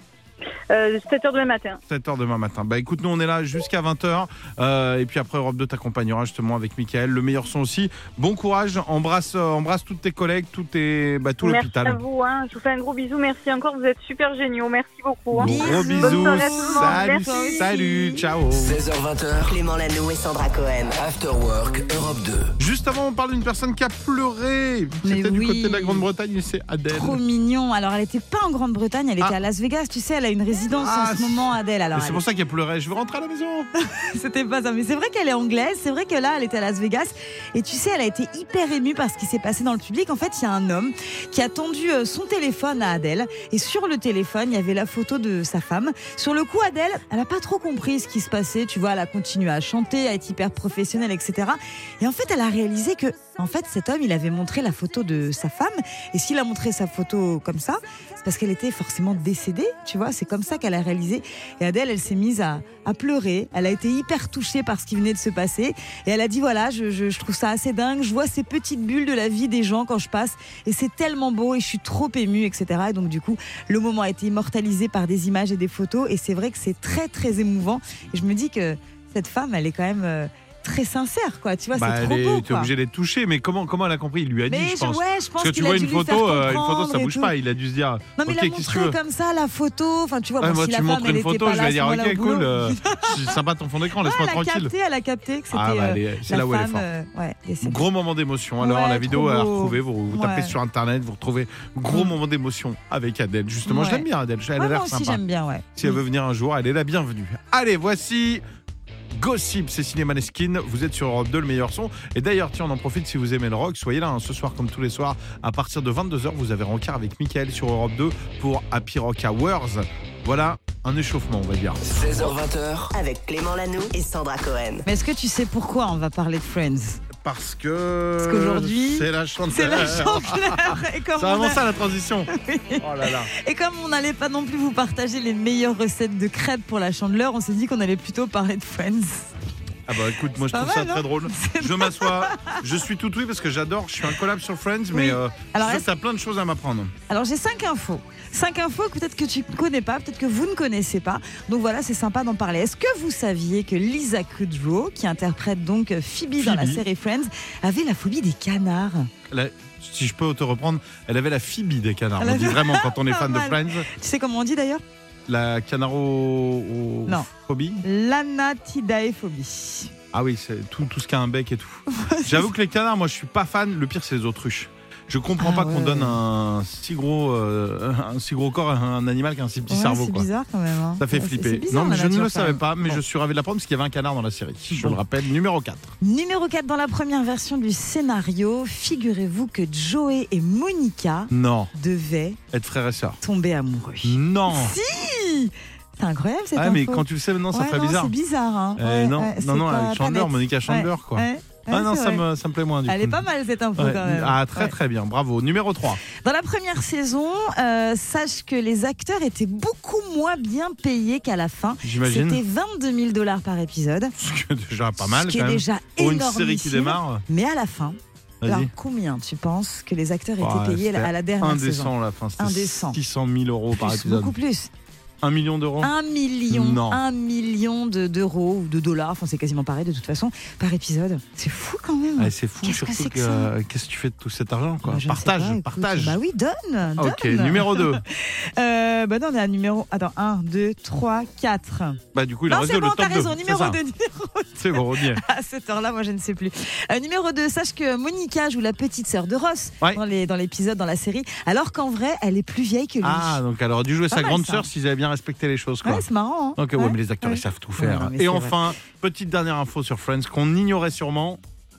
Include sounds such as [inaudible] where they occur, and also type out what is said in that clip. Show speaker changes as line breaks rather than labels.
Euh, 7h demain matin.
7h demain matin. Bah écoute, nous on est là jusqu'à 20h. et puis après, Europe 2 t'accompagnera justement avec Michael. Le meilleur son aussi. Bon courage, embrasse, euh, embrasse toutes tes collègues, tout, tes, bah, tout
merci à
l'hôpital.
vous. hein. Je vous fais un gros bisou. Merci encore. Vous êtes super géniaux. Merci beaucoup. hein.
Gros
Bisous.
bisous.
Bonne soirée à tout le monde.
Salut,
Merci.
salut, ciao.
16h20h,
Clément Lano et Sandra Cohen.
After Work Europe 2.
Juste avant, on parle d'une personne qui a pleuré.
Mais
C'était du
oui.
côté de la Grande-Bretagne, et c'est Adèle.
Trop mignon. Alors, elle n'était pas en Grande-Bretagne, elle était
Ah.
à Las Vegas. Tu sais, elle a une résidence
Ah,
en ce
c'est-
moment, Adèle. Alors,
Mais C'est
elle-
pour ça qu'elle pleurait. Je veux rentrer à la maison.
C'était pas ça. Mais c'est vrai qu'elle est anglaise. C'est vrai que là, elle était à Las Vegas. Et tu sais, elle a été hyper émue par ce qui s'est passé dans le public. En fait, il y a un homme qui a tendu euh, son téléphone à Adèle. Et sur le téléphone, il y avait la photo de sa femme. Sur le coup, Adèle, elle n'a pas trop compris ce qui se passait. Tu vois, elle a continué à chanter, à être hyper professionnelle, etc. Et en fait, elle a réalisé que, en fait, cet homme, il avait montré la photo de sa femme. Et s'il a montré sa photo comme ça, c'est parce qu'elle était forcément décédée. Tu vois, c'est comme ça qu'elle a réalisé. Et Adèle, elle s'est mise à, à pleurer. Elle a été hyper touchée par ce qui venait de se passer. Et elle a dit voilà, je, je- je trouve ça assez dingue. Je vois ces petites bulles de la vie des gens quand je passe. Et c'est tellement beau. Et je suis trop émue, etc. Et donc, du coup, le moment a été immortalisé par des images et des photos. Et c'est vrai que c'est très, très émouvant. Et je me dis que cette femme, elle est quand même. euh, Très sincère, quoi. Tu vois,
Bah,
c'est
elle
trop beau.
est t'es
Quoi.
obligé de les toucher. Mais comment, comment elle a compris Il lui a dit,
Mais
je pense.
ouais, je pense
Parce que tu
qu'il a
vois
dû
une
lui faire
photo, euh, une photo,
comprendre
ça
et
bouge
tout.
pas. Il a dû se dire.
Non, mais
ok,
il a
qu'est-ce que tu
montré
veux
comme ça la photo. Enfin, tu vois,
Ouais,
bon,
moi,
si
tu
la
montres
femme, elle
une
était
photo,
pas
je
là à
vais
ce
dire
moment-là au
ok,
boulot.
cool, euh, c'est sympa ton fond d'écran,
Ouais,
laisse-moi Ah,
elle a
tranquille.
capté, elle a capté que c'était
Ah, bah,
euh,
elle est- c'est
la
là où elle est
femme.
forte.
euh, ouais, décédée.
Gros moment d'émotion. Alors,
Ouais,
la vidéo
trop
à
beau.
retrouver, vous, vous
Ouais.
tapez sur internet, vous retrouvez gros
Mm.
moment d'émotion avec Adèle. Justement, je
Ouais.
l'aime bien, Adèle. Elle
Ouais,
a
moi
l'air
aussi,
sympa.
j'aime bien, ouais.
Si elle veut venir un jour, elle est la bienvenue. Allez, voici Gossip, c'est Cinéma Neskin. Vous êtes sur Europe 2, le meilleur son. Et d'ailleurs, tiens, on en profite si vous aimez le rock. Soyez là hein, ce soir, comme tous les soirs, à partir de 22h. Vous avez rencard avec Michael sur Europe 2 pour Happy Rock Hours. Voilà, un échauffement, on va dire.
16h20h,
Avec Clément Lano et Sandra Cohen.
Mais est-ce que tu sais pourquoi on va parler de Friends
Parce que.
Parce qu'aujourd'hui,
C'est la chanson.
C'est
[laughs]
la chanceleur et, comme
C'est
on
vraiment
a-
ça la
[laughs]
transition. Oh là là.
et comme on n'allait pas non plus vous partager les meilleures recettes de crêpes pour la chandeleur, on s'est dit qu'on allait plutôt parler de Friends.
Ah bah écoute, moi je
C'est pas
trouve ça
mal,
très
hein [laughs]
drôle. Je m'assois, je suis tout oui parce que j'adore, je suis un collab sur Friends, mais euh,
Alors,
je sais
est-ce-
que t'as plein de choses à m'apprendre.
Alors j'ai cinq infos. Cinq infos que peut-être que tu ne connais pas, peut-être que vous ne connaissez pas. Donc voilà, c'est sympa d'en parler. Est-ce que vous saviez que Lisa Kudrow, qui interprète donc Phoebe, dans la
Phoebe.
série Friends, avait la phobie des canards
La- si je peux te reprendre, elle avait la phibie des canards.
Elle
on dit
avait-
vraiment quand on
[laughs]
est fan de
Pas mal.
Friends,
Tu sais comment on dit d'ailleurs
la canaro
Non.
phobie.
L'anatidaephobie.
Ah oui, c'est tout, tout ce qui a un bec et
[laughs]
tout. J'avoue que les canards, moi je suis pas fan. Le pire, c'est les autruches. Je comprends
Ah
pas qu'on
ouais.
donne un si gros, euh, un si gros corps à un animal qu'un si petit
Ouais,
cerveau.
C'est
quoi.
bizarre quand même. hein.
Ça fait
C'est-
flipper.
c'est bizarre,
non, mais je
la
ne
nature,
le
quand
savais
même.
pas, mais
Bon.
je suis ravi de l'apprendre parce qu'il y avait un canard dans la série. Je le rappelle, numéro 4.
Numéro 4 dans la première version du scénario, figurez-vous que Joey et Monica
Non,
devaient
être frère et sœur. tomber
tomber amoureux.
Non.
Si C'est incroyable cette
Ah mais
info.
quand tu le sais maintenant, ça
Ouais,
fait
non,
bizarre.
C'est bizarre. hein.
Euh,
Ouais,
non,
ouais,
non,
c'est
non,
pas-
avec
pas
Chandler,
net.
Monica Chandler, quoi.
Ouais, ouais,
ah non,
c'est
ça
vrai.
me, ça me plaît moins du
Elle
coup.
est pas mal cette info
Ouais.
quand même.
Ah très
Ouais.
très bien, bravo. Numéro 3.
Dans la première saison, euh, sache que les acteurs étaient beaucoup moins bien payés qu'à la fin. C'était
J'imagine.
22 000 dollars par épisode.
[laughs] Ce qui est déjà pas mal
ce qui
quand
est
même.
déjà
Pour
énorme.
une série qui démarre,
Mais à la fin, alors
vas-y. Bah,
combien tu penses que les acteurs étaient
Ouais,
payés à la dernière saison
Indécent la fin, c'était
Indécent.
600 000 euros par
Plus,
épisode.
Beaucoup plus. Ah,
1 million d'euros
Un million,
Non.
un million de- d'euros ou de dollars, enfin c'est quasiment pareil de toute façon, par épisode. C'est fou quand même.
Ouais, Ah, C'est fou,
Qu'est-ce que
surtout
c'est
que
que ça
euh, qu'est-ce que tu fais de tout cet argent quoi
Bah, je ne sais
Partage,
pas, écoute.
partage. Ah,
Bah oui, donne. donne.
ok, numéro
[laughs]
2.
Euh, bah non, on est à numéro. Attends, 1, 2, 3, 4.
Bah du coup, il
Non,
reste
c'est
le
bon,
top
t'as raison.
2.
Numéro 2, numéro [laughs]
C'est bon, on y est.
à cette heure-là, moi je ne sais plus. Euh, numéro 2, sache que Monica joue la petite sœur de Ross
Ouais.
dans les- dans l'épisode, dans, la série, alors qu'en vrai, elle est plus vieille que lui.
Ah, donc elle aurait dû jouer
Pas
sa
mal,
grande
ça.
sœur s'ils avaient bien respecté les choses, quoi.
ouais, c'est marrant. hein.
Ok, ouais,
Ouais.
mais les acteurs,
Ouais.
ils savent tout
Ouais,
faire.
non, mais
Et
c'est
enfin, petite dernière info sur Friends qu'on ignorait sûrement.